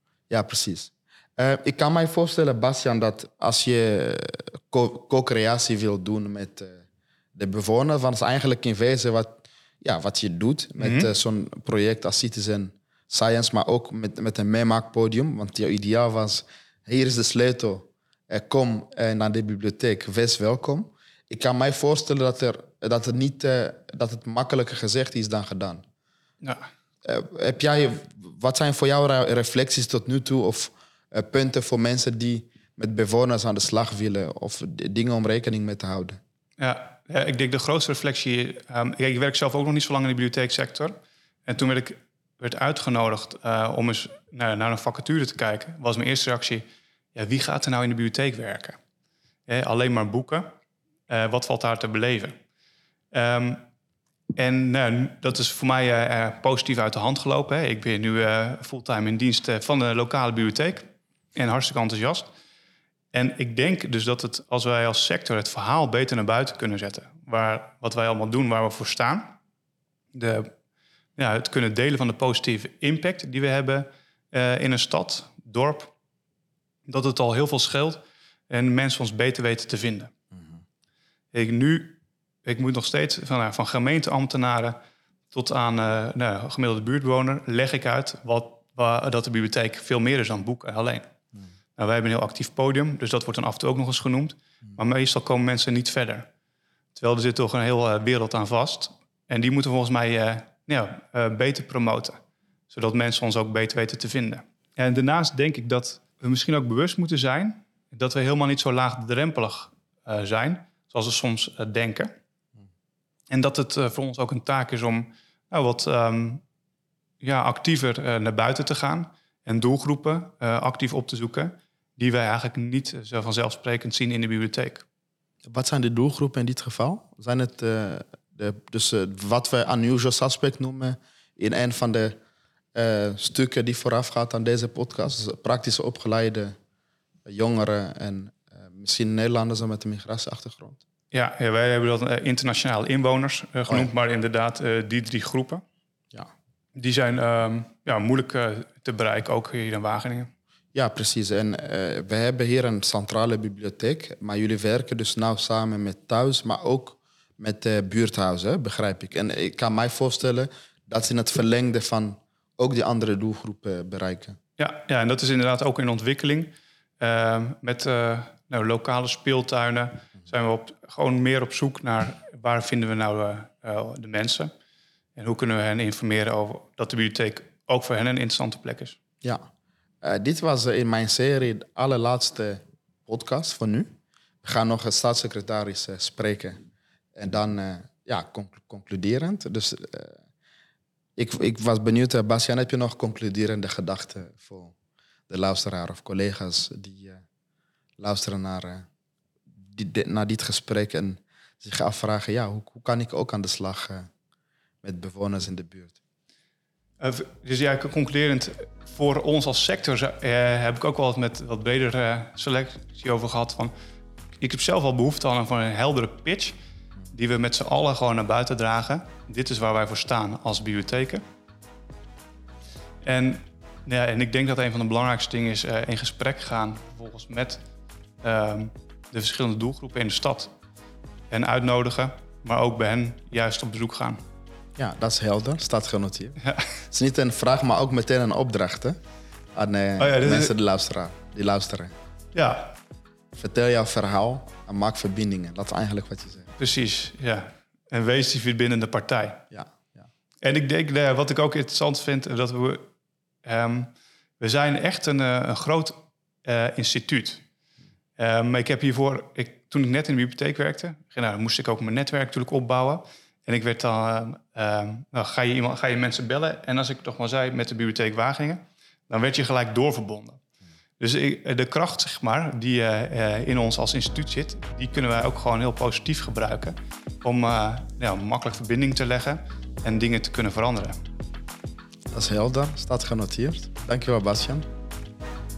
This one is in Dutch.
Ja, precies. Uh, ik kan mij voorstellen, Bastian, dat als je co-creatie wil doen met uh, de bewoner, van is eigenlijk in wezen wat, ja, wat je doet met mm -hmm. zo'n project als Citizen Science, maar ook met, met een meemaakpodium. Want jouw ideaal was, hier is de sleutel, kom naar de bibliotheek, wees welkom. Ik kan mij voorstellen dat, er, dat, het, niet, dat het makkelijker gezegd is dan gedaan. Ja. heb jij, wat zijn voor jou reflecties tot nu toe of punten voor mensen die met bewoners aan de slag willen of dingen om rekening mee te houden? Ja, ja ik denk de grootste reflectie... Um, ik werk zelf ook nog niet zo lang in de bibliotheeksector. En toen werd ik werd uitgenodigd uh, om eens naar, naar, een vacature te kijken, was mijn eerste reactie: ja, wie gaat er nou in de bibliotheek werken? Eh, alleen maar boeken. Uh, wat valt daar te beleven? Um, en nou, dat is voor mij positief uit de hand gelopen. Hè. Ik ben nu fulltime in dienst van de lokale bibliotheek en hartstikke enthousiast. En ik denk dus dat het, als wij als sector het verhaal beter naar buiten kunnen zetten, waar, wat wij allemaal doen, waar we voor staan, de ja, het kunnen delen van de positieve impact die we hebben uh, in een stad, dorp. Dat het al heel veel scheelt en mensen ons beter weten te vinden. Mm -hmm. Ik nu, ik moet nog steeds van, nou, van gemeenteambtenaren tot aan uh, nou, gemiddelde buurtbewoner leg ik uit wat, wat, dat de bibliotheek veel meer is dan boeken alleen. Mm. Nou, wij hebben een heel actief podium, dus dat wordt dan af en toe ook nog eens genoemd. Mm. Maar meestal komen mensen niet verder. Terwijl er zit toch een hele wereld aan vast. En die moeten volgens mij uh, ja, uh, beter promoten. Zodat mensen ons ook beter weten te vinden. En daarnaast denk ik dat we misschien ook bewust moeten zijn dat we helemaal niet zo laagdrempelig uh, zijn, zoals we soms uh, denken. En dat het voor ons ook een taak is om nou, wat um, ja, actiever naar buiten te gaan en doelgroepen actief op te zoeken, die wij eigenlijk niet zo vanzelfsprekend zien in de bibliotheek. Wat zijn de doelgroepen in dit geval? Zijn het de, dus wat we unusual suspect noemen in een van de stukken die voorafgaat aan deze podcast. Dus praktisch opgeleide jongeren en misschien Nederlanders met een migratieachtergrond. Ja, ja, wij hebben dat internationale inwoners genoemd, oh ja. maar inderdaad die drie groepen. Ja. Die zijn um, ja, moeilijk te bereiken, ook hier in Wageningen. Ja, precies. En we hebben hier een centrale bibliotheek, maar jullie werken dus nauw samen met thuis, maar ook met uh, buurthuizen, begrijp ik. En ik kan mij voorstellen dat ze in het verlengde van ook die andere doelgroepen bereiken. Ja, ja en dat is inderdaad ook in ontwikkeling. Uh, met uh, nou, lokale speeltuinen zijn we op, gewoon meer op zoek naar waar vinden we nou de mensen. En hoe kunnen we hen informeren over dat de bibliotheek ook voor hen een interessante plek is. Ja, dit was in mijn serie de allerlaatste podcast van nu. We gaan nog een staatssecretaris spreken en dan, ja, concluderend. Dus Ik, ik was benieuwd, Bastiaan, heb je nog concluderende gedachten voor de luisteraar of collega's die luisteren naar, die, naar dit gesprek en zich afvragen, ja, hoe, hoe kan ik ook aan de slag met bewoners in de buurt? dus ja, concluderend, voor ons als sector heb ik ook wel met wat bredere selectie over gehad. Van, ik heb zelf wel behoefte aan een, een heldere pitch die we met z'n allen gewoon naar buiten dragen. Dit is waar wij voor staan als bibliotheken. En, ja, en ik denk dat een van de belangrijkste dingen is in gesprek gaan vervolgens met uh, de verschillende doelgroepen in de stad. En uitnodigen, maar ook bij hen juist op bezoek gaan. Ja, dat is helder. Staat genoteerd. Ja. Het is niet een vraag, maar ook meteen een opdracht hè? aan uh, oh ja, mensen die luisteren, die luisteren. Ja. Vertel jouw verhaal en maak verbindingen. Dat is eigenlijk wat je zegt. Precies, ja. En wees die verbindende partij. Ja, ja. En ik denk, uh, wat ik ook interessant vind, dat we... Um, we zijn echt een, uh, een groot uh, instituut. Um, ik heb hiervoor, ik, toen ik net in de bibliotheek werkte, nou, moest ik ook mijn netwerk natuurlijk opbouwen. En ik werd dan, um, nou, ga, je iemand, ga je mensen bellen? En als ik toch maar zei met de bibliotheek Wageningen, dan werd je gelijk doorverbonden. Dus de kracht zeg maar, die uh, in ons als instituut zit, die kunnen wij ook gewoon heel positief gebruiken. Om ja, makkelijk verbinding te leggen en dingen te kunnen veranderen. Dat is helder, staat genoteerd. Dankjewel Bastian.